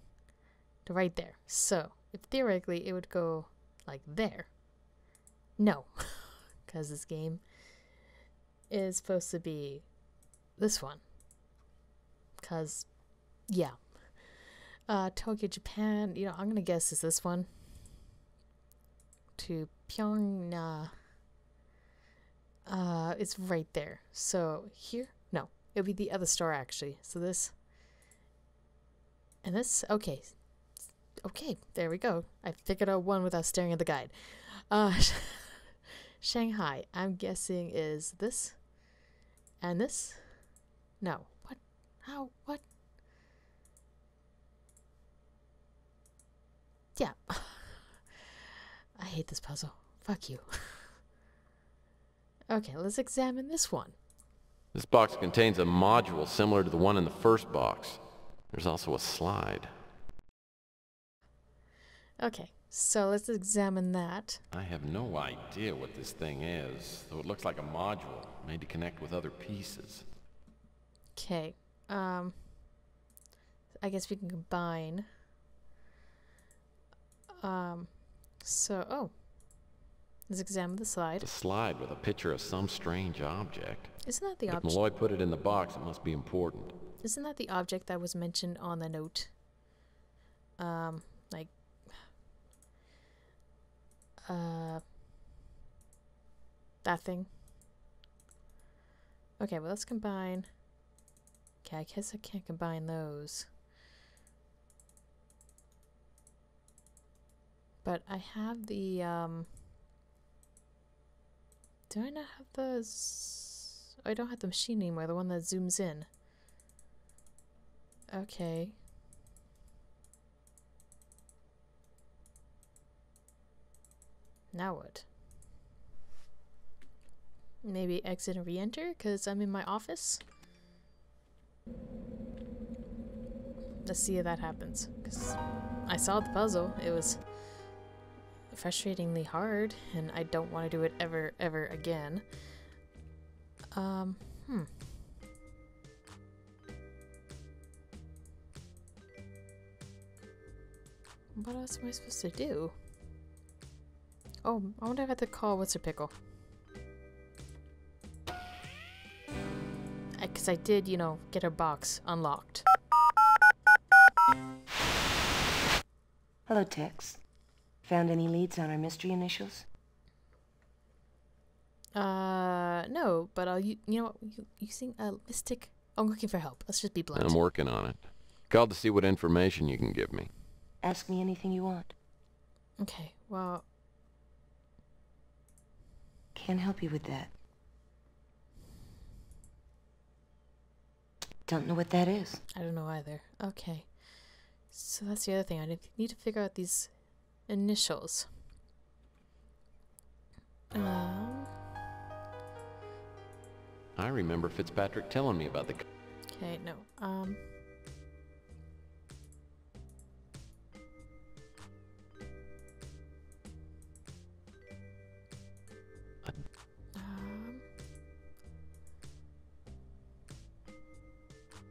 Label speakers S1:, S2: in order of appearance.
S1: to right there. So, if theoretically it would go like there. No. Because this game is supposed to be this one because, yeah. Uh, Tokyo, Japan, you know, I'm gonna guess is this one. To Pyongyang. Uh, it's right there. So here, no, it would be the other star actually. So this and this, okay, okay, there we go. I figured out one without staring at the guide. Uh, Shanghai, I'm guessing is this and this. No, What? how? What? Yeah. I hate this puzzle. Fuck you. okay, let's examine this one.
S2: This box contains a module similar to the one in the first box. There's also a slide.
S1: Okay, so let's examine that.
S2: I have no idea what this thing is, though it looks like a module made to connect with other pieces.
S1: Okay, um, I guess we can combine. Um, so, oh, let's examine the slide.
S2: The slide with a picture of some strange object.
S1: Isn't that the
S2: object?
S1: If
S2: Malloy put it in the box, it must be important.
S1: Isn't that the object that was mentioned on the note? Um, like, uh, that thing. Okay, well, let's combine. Okay, I guess I can't combine those. But I have the, um, do I not have the, oh, I don't have the machine anymore, the one that zooms in. Okay. Now what? Maybe exit and re-enter because I'm in my office? Let's see if that happens. Because I saw the puzzle. It was frustratingly hard and I don't want to do it ever, ever again. Um, hmm. What else am I supposed to do? Oh, I wonder if I have to call What's a Pickle. Because I did, you know, get her box unlocked.
S3: Hello, Tex. Found any leads on our mystery initials?
S1: Uh, no, but I'll, you, you know, what, you, using a mystic. I'm looking for help. Let's just be blunt.
S2: I'm working on it. Called to see what information you can give me.
S3: Ask me anything you want.
S1: Okay, well,
S3: Can't help you with that. Don't know what that is.
S1: I don't know either. Okay. So that's the other thing. I need- need to figure out these initials. Um,
S2: I remember Fitzpatrick telling me about the.
S1: okay, no. Um, um,